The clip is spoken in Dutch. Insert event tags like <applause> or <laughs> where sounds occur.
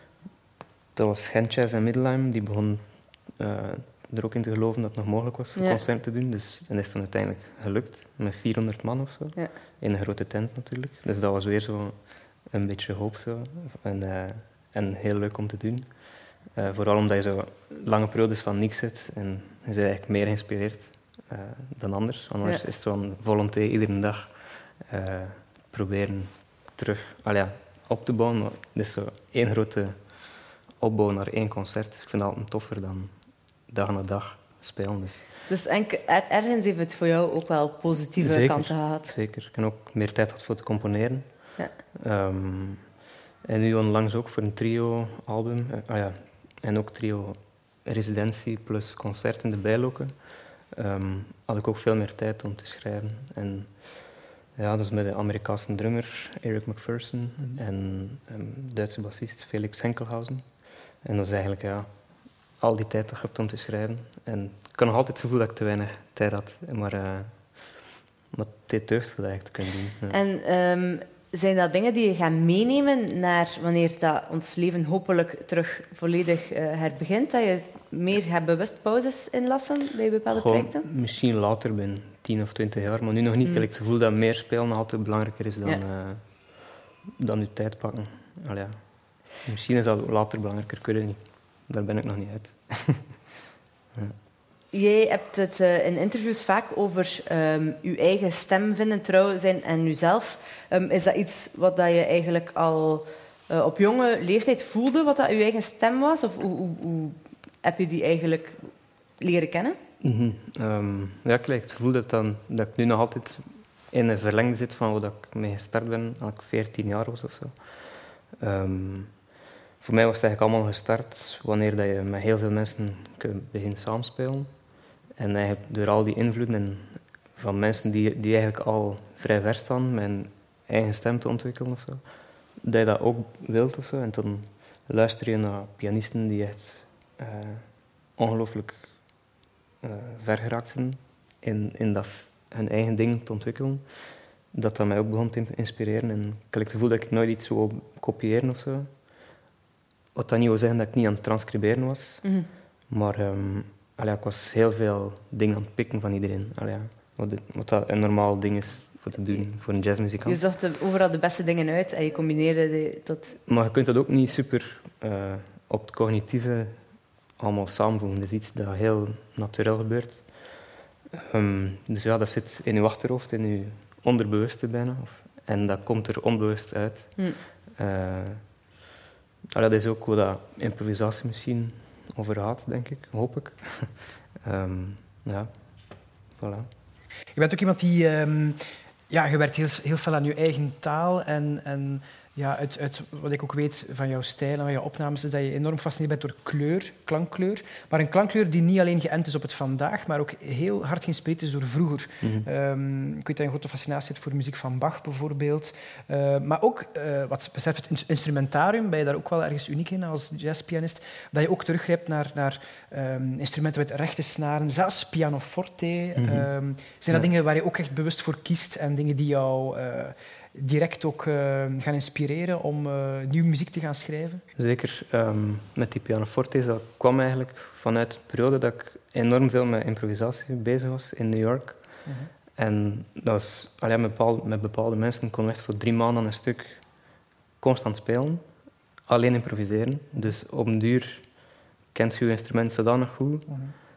dat was Gent Jazz en Middelheim. Die begon uh, er ook in te geloven dat het nog mogelijk was voor ja. concert te doen. Dus, en dat is toen uiteindelijk gelukt, met 400 man of zo. Ja. In een grote tent natuurlijk. Dus dat was weer zo een beetje hoop. Zo. En, uh, en heel leuk om te doen. Uh, vooral omdat je zo lange periodes van niks zit en je bent eigenlijk meer geïnspireerd uh, dan anders. Anders Ja. is het zo'n volonté iedere dag proberen terug al ja, op te bouwen. Het is zo één grote opbouw naar één concert. Ik vind dat altijd toffer dan dag na dag spelen. Dus Dus enke, er, ergens heeft het voor jou ook wel positieve Zeker. kanten gehad. zeker. Ik heb ook meer tijd gehad voor te componeren. Ja. Ehm, en nu onlangs ook voor een trio-album. Eh, ah ja, en ook trio-residentie plus concert in de bijloken. Ehm, had ik ook veel meer tijd om te schrijven. En ja, dus met de Amerikaanse drummer Eric McPherson en um, Duitse bassist Felix Henkelhausen. En dat is eigenlijk ja, al die tijd dat je hebt om te schrijven. En ik had nog altijd het gevoel dat ik te weinig tijd had. Maar, uh, maar dit deugt voor dat eigenlijk te kunnen doen. Ja. En ehm, zijn dat dingen die je gaat meenemen naar wanneer dat ons leven hopelijk terug volledig uh, herbegint? Dat je meer gaat bewust pauzes inlassen bij bepaalde projecten? Misschien later, binnen 10 of 20 jaar, maar nu nog niet. Mm. Ik gevoel dat meer spelen altijd belangrijker is dan, Ja. uh, dan je tijd pakken. Allee, ja. Misschien is dat later belangrijker, ik weet het niet. Daar ben ik nog niet uit. <laughs> Jij hebt het uh, in interviews vaak over um, je eigen stem vinden, trouw zijn en jezelf. Um, is dat iets wat dat je eigenlijk al uh, op jonge leeftijd voelde, wat dat je eigen stem was? Of hoe, hoe, hoe heb je die eigenlijk leren kennen? Mm -hmm. um, ja, ik het gevoel dat, dan, dat ik nu nog altijd in een verlengde zit van hoe dat ik mee gestart ben, als ik 14 jaar was of zo. Um, voor mij was het eigenlijk allemaal gestart wanneer dat je met heel veel mensen begint samenspelen. En eigenlijk door al die invloeden en van mensen die, die eigenlijk al vrij ver staan een eigen stem te ontwikkelen of zo, dat je dat ook wilt of zo. En dan luister je naar pianisten die echt uh, ongelooflijk uh, ver geraakt zijn in, in dat, hun eigen ding te ontwikkelen. Dat dat mij ook begon te inspireren. En ik heb het gevoel dat ik nooit iets zou kopiëren of zo. Wat dat niet wil zeggen dat ik niet aan het transcriberen was. Mm -hmm. Maar um, allee, ik was heel veel dingen aan het pikken van iedereen. Allee, wat, wat dat een normaal ding is voor te doen voor een jazzmuzikant. Je zocht overal de beste dingen uit en je combineerde die tot... Maar je kunt dat ook niet super uh, op het cognitieve allemaal samenvoegen. Dat is iets dat heel natuurlijk gebeurt. Um, dus ja, dat zit in je achterhoofd, in je onderbewuste bijna. Of, en dat komt er onbewust uit. Hm. Uh, dat is ook hoe improvisatie misschien over gaat, denk ik, hoop ik. <laughs> Ehm, ja, voilà. Je bent ook iemand die... ehm, ja, je werkt heel, heel veel aan je eigen taal en... en ja, uit, uit wat ik ook weet van jouw stijl en van jouw opnames, is dat je enorm gefascineerd bent door kleur, klankkleur. Maar een klankkleur die niet alleen geënt is op het vandaag, maar ook heel hard geïnspireerd is door vroeger. Ehm, ik weet dat je een grote fascinatie hebt voor de muziek van Bach bijvoorbeeld. Eh, maar ook, eh, wat betreft het ins- instrumentarium, ben je daar ook wel ergens uniek in als jazzpianist. Dat je ook teruggrijpt naar, naar ehm, instrumenten met rechte snaren, zelfs pianoforte. Mhm. Ehm, zijn Ja. dat dingen waar je ook echt bewust voor kiest en dingen die jou eh, direct ook eh, gaan inspireren om eh, nieuwe muziek te gaan schrijven? Zeker. ehm, met die pianofortes, dat kwam eigenlijk vanuit de periode dat ik enorm veel met improvisatie bezig was in New York. En dat was, allee, met, bepaalde, met bepaalde mensen kon ik echt voor drie maanden aan een stuk constant spelen. Alleen improviseren. Dus op een duur kent je je instrument zodanig goed.